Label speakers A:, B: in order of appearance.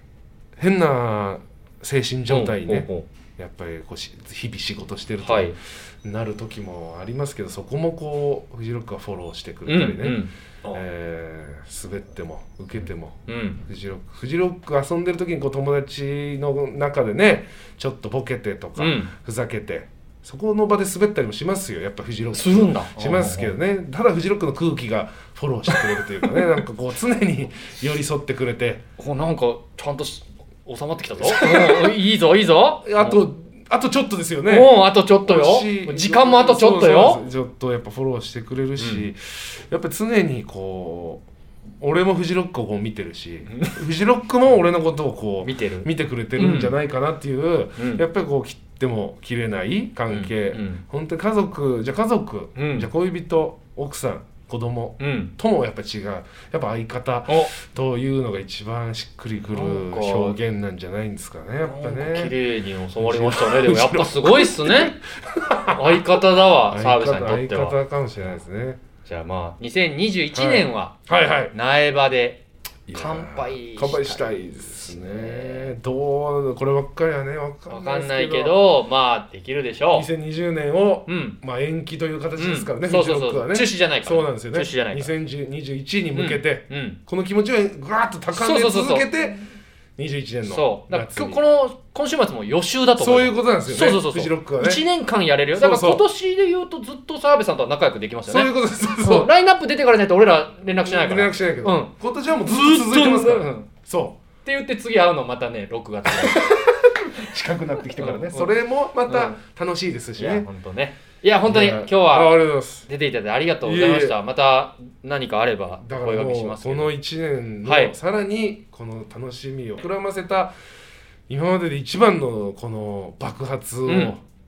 A: 変な精神状態にね
B: ほうほ
A: やっぱりこうし日々仕事してる
B: う
A: と
B: ほうはい
A: なる時もありますけど、そこもこうフジロックはフォローしてく
B: うん
A: れたりね、
B: うん
A: えー滑っても受けても
B: うん
A: フジロックフジロック遊んでる時にこう友達の中でねちょっとボケてとか、
B: うん
A: ふざけてそこの場で滑ったりもしますよやっぱフジロック
B: するんだ
A: しますけどねただフジロックの空気がフォローしてくれるというかねなんかこう常に寄り添ってくれて
B: おなんかちゃんとし収まってきたぞおいいぞいいぞ
A: あとあとちょっとですよね
B: もうあとちょっとよ
A: 欲しい
B: 時間もあとちょっ
A: そ
B: と
A: うそう
B: よ
A: そうちょっとやっぱフォローしてくれるし、
B: うん
A: やっぱ常にこう俺もフジロックをこう見てるしフジロックも俺のことをこう
B: 見てる
A: 見てくれてるんじゃないかなっていう、
B: うん
A: やっぱりこう切っても切れない関係、
B: うん
A: 本当に家族じゃあ家族、
B: うん
A: じゃあ恋人奥さん子供
B: うん、うん
A: ともやっぱ違うやっぱ相方
B: お
A: というのが一番しっくりくる
B: なんか
A: 表現なんじゃないんですかねやっぱ
B: なんか綺
A: ね。
B: 麗に収まりましたねでもやっぱすごいっす ね相方だわ澤部さんにとって
A: 相方
B: は
A: 相方かもしれないですね。
B: じゃあまあ2021年は
A: はいはい。
B: 苗場で
A: いやー
B: 乾杯
A: 乾杯したいですね。どうこればっかりはねわか
B: わ
A: ん
B: か
A: ない
B: んない
A: です
B: けどまあできるでしょ
A: 2020年を
B: ううん
A: まあ延期という形ですからね。
B: うんそうそう
A: フジロッ
B: そう
A: クはね
B: 中止じゃないから
A: そうなんですよね。
B: 中止じゃないから
A: 2021に向けて、
B: うんうん
A: この気持ちをぐわっと高め
B: そうそうそうそう
A: 続けて21年の
B: そうだから
A: 夏
B: 今
A: に
B: 日この今週末も予習だと思
A: そういうことなんですよね。
B: そうそうそう
A: フジロックはね。
B: 1年間やれるよだから
A: そうそ
B: 今
A: う
B: 年で言うとずっと澤部さんとは仲良くできました
A: そう
B: ね
A: いうことです。そう
B: そ
A: そうう。
B: ラインナップ出てからじゃないと俺ら連絡しないから
A: 連
B: っ
A: 絡しないけど、
B: うん
A: 今年はもうずっと続いてますか
B: ずっと
A: ら
B: うん。
A: そ
B: て言って次会うのまたね6月
A: う。近くなってきてから
B: うん
A: ね。それもま
B: うん
A: た楽しいですし
B: いや
A: ね。
B: 本当ねいや本当に
A: いや
B: 今日
A: ああ
B: は
A: りがとうございます。
B: 出ていただいてありがとうございましたまた何かあればお
A: だか
B: 声
A: ら
B: 掛
A: も
B: けし
A: う
B: ますけ
A: こ
B: ど
A: の1年
B: はい
A: のさらにこの楽しみを膨らませた今までで一番のこの爆発を
B: うん